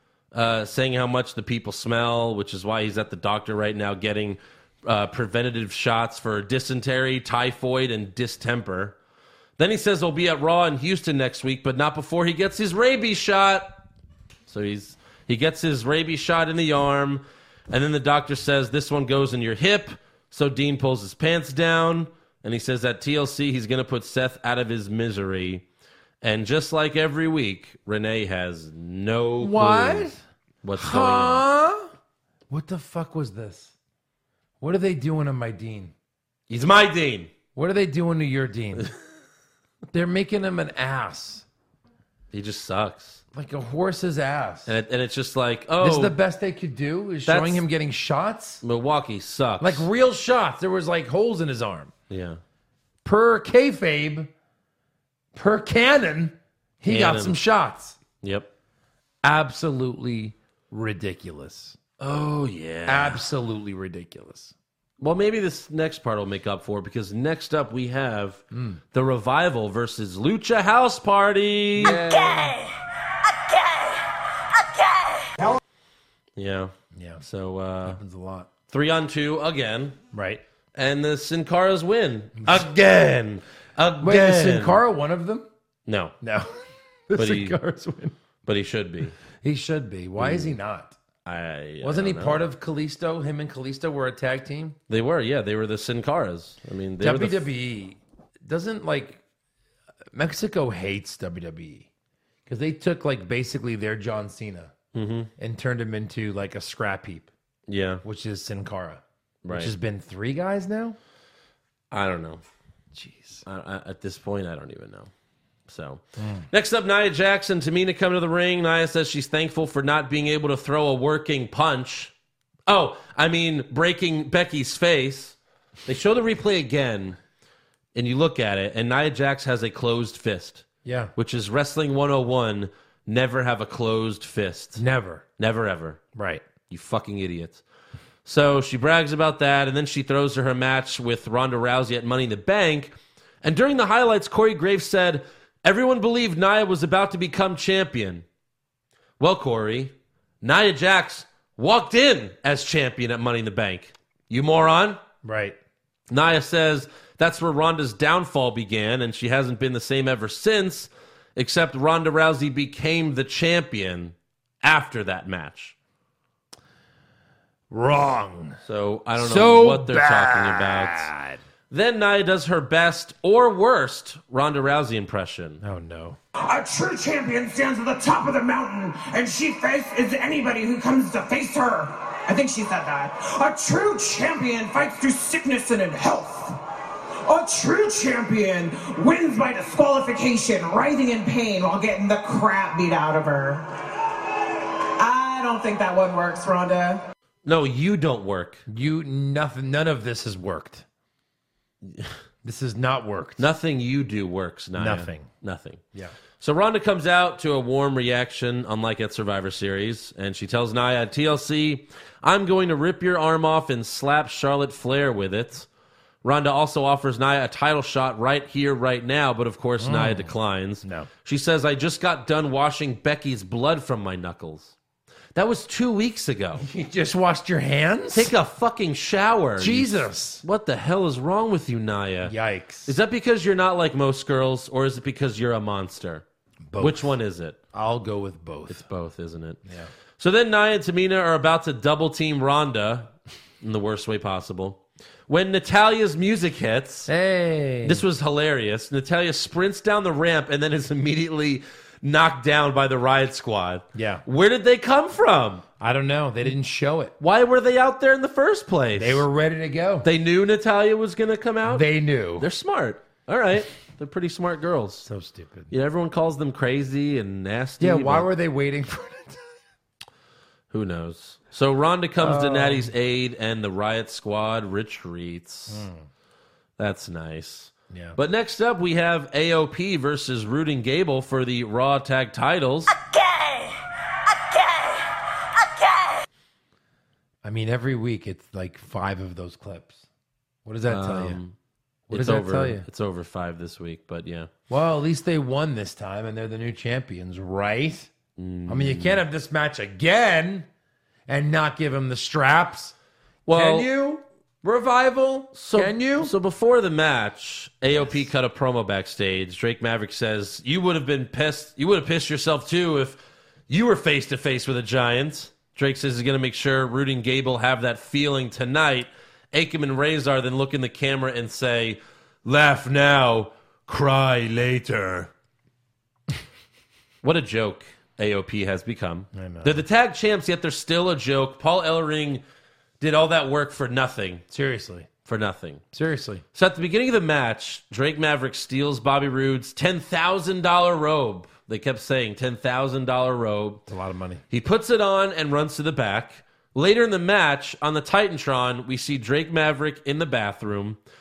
uh, saying how much the people smell, which is why he's at the doctor right now getting uh, preventative shots for dysentery, typhoid, and distemper. Then he says he'll be at Raw in Houston next week, but not before he gets his rabies shot. So he's he gets his rabies shot in the arm, and then the doctor says this one goes in your hip. So Dean pulls his pants down, and he says at TLC he's going to put Seth out of his misery. And just like every week, Renee has no clue What? what's going on. Huh? What the fuck was this? What are they doing to my dean? He's my Dean. What are they doing to your dean? They're making him an ass, He just sucks, like a horse's ass. and, it, and it's just like oh, this is the best they could do is That's- showing him getting shots, Milwaukee sucks. like real shots. There was like holes in his arm. yeah, Per kayfabe, per cannon, he got Cannon. some shots. yep. Absolutely ridiculous. Oh yeah. Absolutely ridiculous. Well, maybe this next part will make up for it because next up we have Hmm. the revival versus Lucha House Party. Yeah. Yeah, So uh, happens a lot, three on two again, right? and the Sin Caras win again. Again. Wait, is Sin Cara one of them? No, No, the But he- cigars win. but he should be. He should be. Why is he not? I Wasn't I he don't know. part of Kalisto? Him and Kalisto were a tag team. They were, yeah. They were the Sin Caras. I mean, they were the WWE E doesn't like Mexico hates WWE because they took like basically their John Cena Mm-hmm. and turned him into like a scrap heap, yeah. which is Sin Cara, Right. which has been three guys now. I don't know. Jeez, I, I, at this point, I don't even know. So, Hmm. next up, Nia Jackson. Tamina come to the ring. Nia says she's thankful for not being able to throw a working punch. Oh, I mean, breaking Becky's face. They show the replay again, and you look at it, and Nia Jax has a closed fist, yeah, which is Wrestling 101. Never have a closed fist. never Never, ever. right. You fucking idiots. So she brags about that, and then she throws her her match with Ronda Rousey at Money in the Bank. And during the highlights, Corey Graves said, Everyone believed Nia was about to become champion. Well, Corey, Nia Jax walked in as champion at Money in the Bank. You moron. Right. Naya says that's where Ronda's downfall began, and she hasn't been the same ever since, except Ronda Rousey became the champion after that match. Wrong. So I don't know So what they're talking about. bad. Then Naya does her best or worst Ronda Rousey impression. Oh no. A true champion stands at the top of the mountain, and she faces anybody who comes to face her. I think she said that. A true champion fights through sickness and in health. A true champion wins by disqualification, writhing in pain while getting the crap beat out of her. I don't think that one works, Rhonda. No, you don't work. You nothing. None of this has worked. this has not worked. Nothing you do works, Naya. Nothing. Nothing. Yeah. So Ronda comes out to a warm reaction, unlike at Survivor Series, and she tells Nia at TLC, I'm going to rip your arm off and slap Charlotte Flair with it. Ronda also offers Nia a title shot right here, right now, but of course Nia declines. Mm. No. She says, I just got done washing Becky's blood from my knuckles. That was two weeks ago. You just washed your hands. Take a fucking shower. you- Jesus. What the hell is wrong with you, Nia? Yikes. Is that because you're not like most girls, or is it because you're a monster? Both. Which one is it? I'll go with both. It's both, isn't it? Yeah. So then Nia and Tamina are about to double team Ronda in the worst way possible. When Natalia's music hits, Hey. this was hilarious. Natalia sprints down the ramp and then is immediately knocked down by the riot squad. Yeah. Where did they come from? I don't know. They didn't show it. Why were they out there in the first place? They were ready to go. they knew Natalia was going to come out. They knew. They're smart. All right. They're pretty smart girls. so stupid. You know, everyone calls them crazy and nasty. Yeah. Why but- were they waiting for it? Who knows? So Rhonda comes Uh, to Natty's aid and the riot squad retreats. Hmm. That's nice. Yeah. But next up, we have AOP versus Rude and Gable for the Raw Tag titles. Okay, okay, okay. I mean, every week it's like five of those clips. What does that tell you? Um, What it's does that over. tell you? It's over five this week, but yeah. Well, at least they won this time, and they're the new champions, right? I mean, you can't have this match again and not give them the straps. Well, Can you revival? So, Can you? So before the match, AOP cut a promo backstage. Drake Maverick says, "You would have been pissed. You would have pissed yourself too if you were face to face with a giant." Drake says he's going to make sure Rude and Gable have that feeling tonight. Aikman and Razor then look in the camera and say, "Laugh now, cry later." what a joke AOP has become. They're the tag champs, yet they're still a joke. Paul Ellering did all that work for nothing. seriously, For nothing. seriously. So at the beginning of the match, Drake Maverick steals Bobby Roode's ten thousand dollar robe. They kept saying ten thousand dollar robe. It's a lot of money. He puts it on and runs to the back. Later in the match, on the Titantron, we see Drake Maverick in the bathroom.